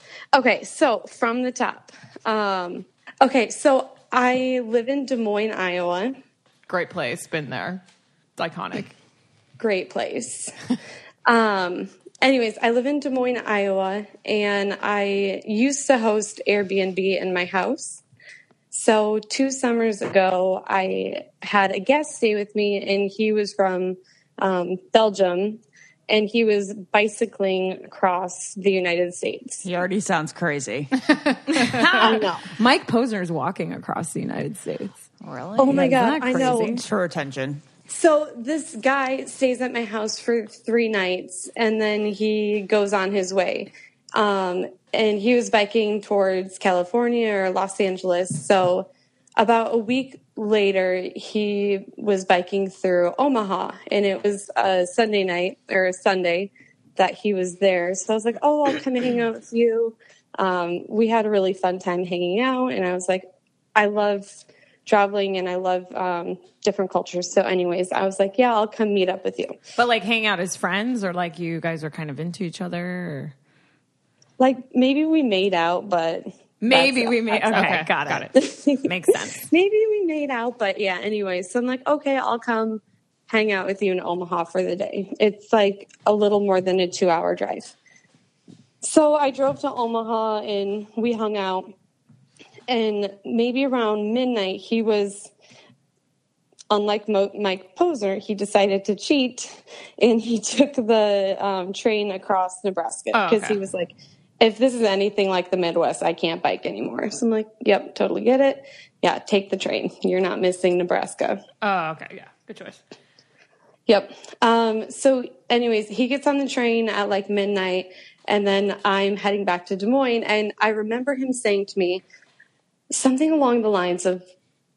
Okay, so from the top. Um okay, so I live in Des Moines, Iowa. Great place. Been there. It's iconic. great place. um, anyways, I live in Des Moines, Iowa, and I used to host Airbnb in my house. So, two summers ago, I had a guest stay with me, and he was from um, Belgium, and he was bicycling across the United States. He already sounds crazy. I Ah! know. Mike Posner's walking across the United States. really? Oh my Yeah, God, I isn't that know. crazy? It's her attention. So this guy stays at my house for three nights and then he goes on his way. Um, and he was biking towards California or Los Angeles. So about a week later, he was biking through Omaha and it was a Sunday night or a Sunday that he was there. So I was like, oh, I'll come hang out with you. Um, we had a really fun time hanging out. And I was like, I love traveling and I love um, different cultures. So, anyways, I was like, yeah, I'll come meet up with you. But like hang out as friends or like you guys are kind of into each other or Like, maybe we made out, but maybe that's- we may okay, okay, got, got it. Makes sense. maybe we made out, but yeah, anyways. So I'm like, okay, I'll come hang out with you in Omaha for the day. It's like a little more than a two hour drive. So I drove to Omaha and we hung out. And maybe around midnight, he was, unlike Mo- Mike Poser, he decided to cheat and he took the um, train across Nebraska Oh, because okay. he was like, if this is anything like the Midwest, I can't bike anymore. So I'm like, yep, totally get it. Yeah, take the train. You're not missing Nebraska. Oh, okay. Yeah. Good choice. Yep. Um, so, anyways, he gets on the train at like midnight, and then I'm heading back to Des Moines. And I remember him saying to me something along the lines of,